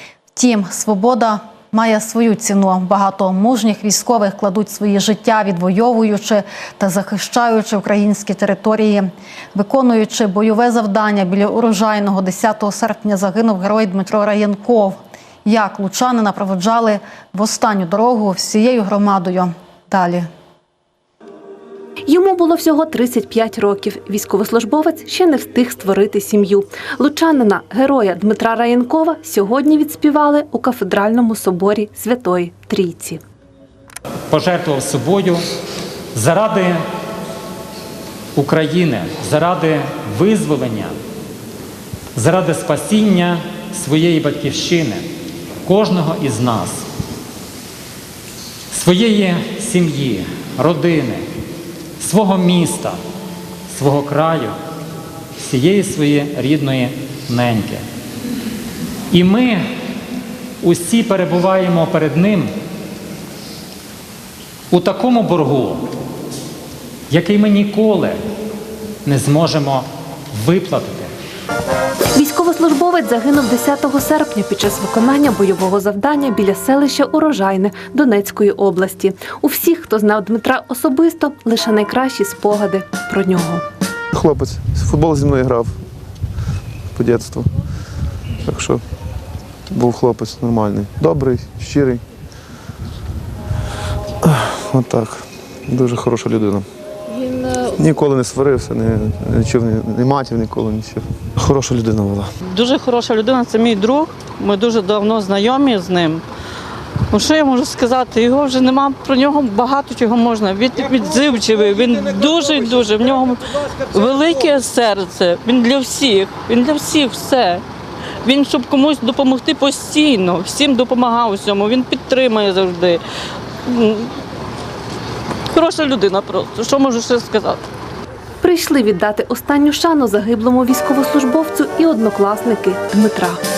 Втім, свобода має свою ціну. Багато мужніх військових кладуть свої життя, відвоюючи та захищаючи українські території. Виконуючи бойове завдання біля урожайного 10 серпня загинув герой Дмитро Раєнков. Як лучанина проводжали в останню дорогу всією громадою. Далі. Йому було всього 35 років. Військовослужбовець ще не встиг створити сім'ю. Лучанина, героя Дмитра Раєнкова, сьогодні відспівали у кафедральному соборі Святої Трійці. пожертвував собою заради України, заради визволення, заради спасіння своєї батьківщини, кожного із нас, своєї сім'ї, родини, свого міста, свого краю, всієї своєї рідної неньки. І ми усі перебуваємо перед ним у такому боргу, який ми ніколи не зможемо виплатити. Військовослужбовець загинув 10 серпня під час виконання бойового завдання біля селища Урожайне Донецької області. У всіх, хто знав Дмитра особисто, лише найкращі спогади про нього. Хлопець. Футбол зі мною грав по дитинству. Так що був хлопець нормальний. Добрий, щирий. Отак. Дуже хороша людина. Ніколи не сварився, не, не чув ні, ні матів, ніколи нічого. Хороша людина була. дуже хороша людина, це мій друг. Ми дуже давно знайомі з ним. Ну, що я можу сказати? Його вже нема про нього багато чого можна. Він відзивчивий, він дуже дуже. В нього велике серце. Він для всіх. Він для всіх все. Він, щоб комусь допомогти постійно, всім допомагав усьому, він підтримує завжди. Хороша людина просто. Що можу ще сказати? Прийшли віддати останню шану загиблому військовослужбовцю і однокласники Дмитра.